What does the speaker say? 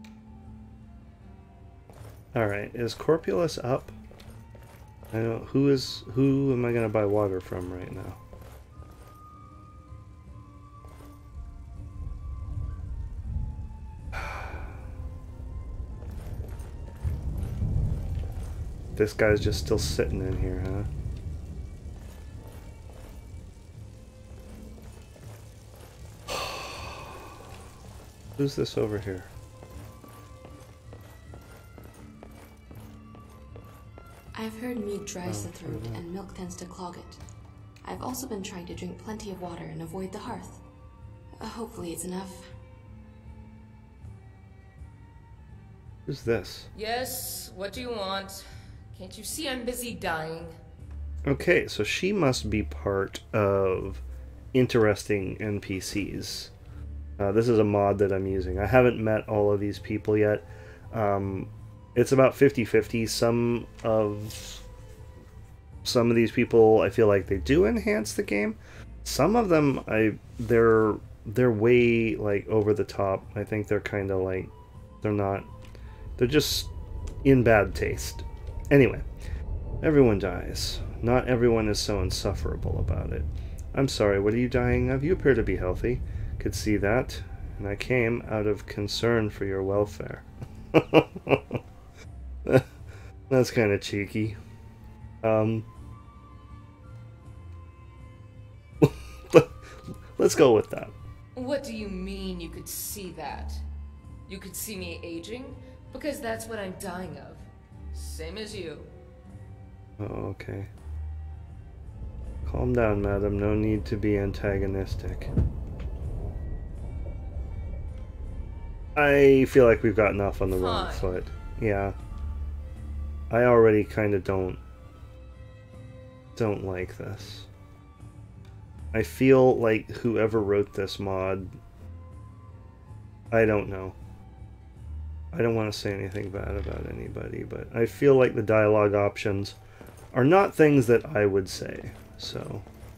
Alright, is Corpulus up? I know who is who am I gonna buy water from right now? This guy's just still sitting in here, huh? Who's this over here? I've heard meat dries Oh, the throat and milk tends to clog it. I've also been trying to drink plenty of water and avoid the hearth. Uh, hopefully it's enough. Who's this? Yes, what do you want? Can't you see I'm busy dying? Okay, so she must be part of interesting NPCs. Uh, this is a mod that I'm using. I haven't met all of these people yet. Um, it's about 50-50. Some of some of these people I feel like they do enhance the game. Some of them I they're they're way like over the top. I think they're kind of like they're not they're just in bad taste. Anyway, everyone dies. Not everyone is so insufferable about it. I'm sorry, what are you dying of? You appear to be healthy. Could see that, and I came out of concern for your welfare. That's kind of cheeky. Um, let's go with that. What do you mean you could see that? You could see me aging? Because that's what I'm dying of. Same as you. Oh, okay. Calm down, madam. No need to be antagonistic. I feel like we've gotten off on the wrong foot. Yeah. I already kind of don't don't like this. I feel like whoever wrote this mod I don't know. I don't want to say anything bad about anybody, but I feel like the dialogue options are not things that I would say. So